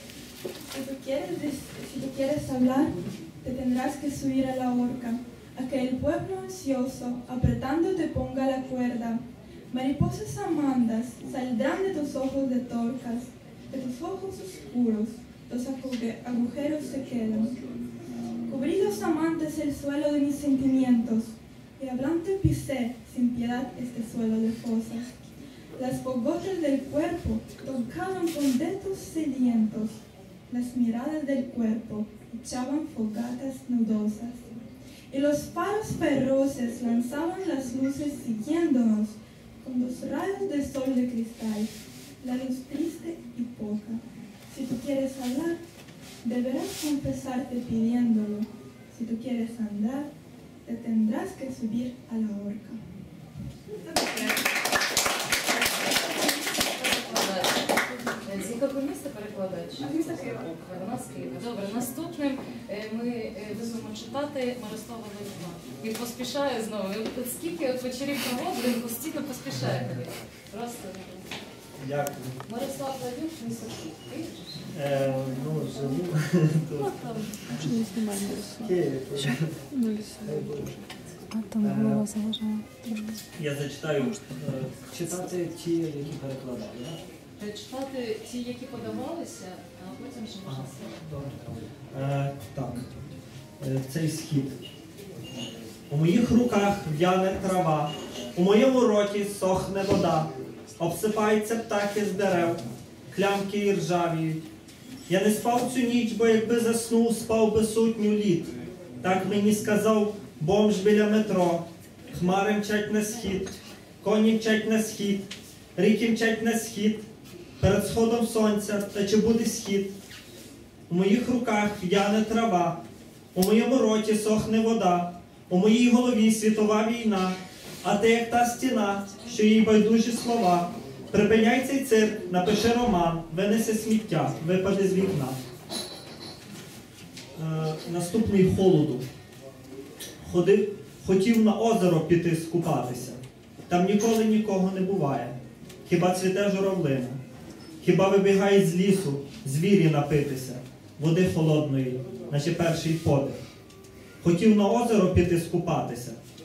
Si tú quieres, si tú quieres hablar, te tendrás que subir a la horca, a que el pueblo ansioso, apretando, te ponga la cuerda. Mariposas amandas saldrán de tus ojos de torcas, de tus ojos oscuros, los agujeros se quedan. Cubrí los amantes el suelo de mis sentimientos, y hablando pisé sin piedad este suelo de fosas. Las fogotas del cuerpo tocaban con dedos sedientos, las miradas del cuerpo echaban fogatas nudosas, y los faros feroces lanzaban las luces siguiéndonos con los rayos de sol de cristal, la luz triste y poca. Si tú quieres hablar, deberás confesarte pidiéndolo. Si tú quieres andar, te tendrás que subir a la horca. З якого перекладач? А Києва. Вона з Києва. Добре, наступним е, ми е, будемо читати Мирослава Литва. Він поспішає знову. От скільки от вечорів проводить, він постійно поспішає. Просто Дякую. Мирослав Лавюк, місто Київ. Е, ну, живу. Ну, там. Марису. Київ. Ну. А там голова заважає. Я зачитаю е, читати ті, які перекладали. да? Е, Читати ті, які подавалися, а потім вже можна. Е, так, Е, цей схід. У моїх руках в'яне трава, у моєму роті сохне вода, обсипаються птахи з дерев, клямки і ржавіють. Я не спав цю ніч, бо якби заснув, спав би сотню літ. Так мені сказав бомж біля метро. Хмари мчать на схід, коні мчать на схід, ріки мчать на схід, перед сходом сонця, та чи буде схід? У моїх руках в'яне трава, у моєму роті сохне вода, у моїй голові світова війна, а ти як та стіна, що їй байдужі слова. Припиняй цей цирк, напиши роман, винеси сміття, випади з вікна. Е, наступний холоду. Ходив, хотів на озеро піти скупатися. Там ніколи нікого не буває. Хіба цвіте журавлина? Хіба вибігають з лісу, звірі напитися, води холодної, наче перший подих. Хотів на озеро піти скупатися,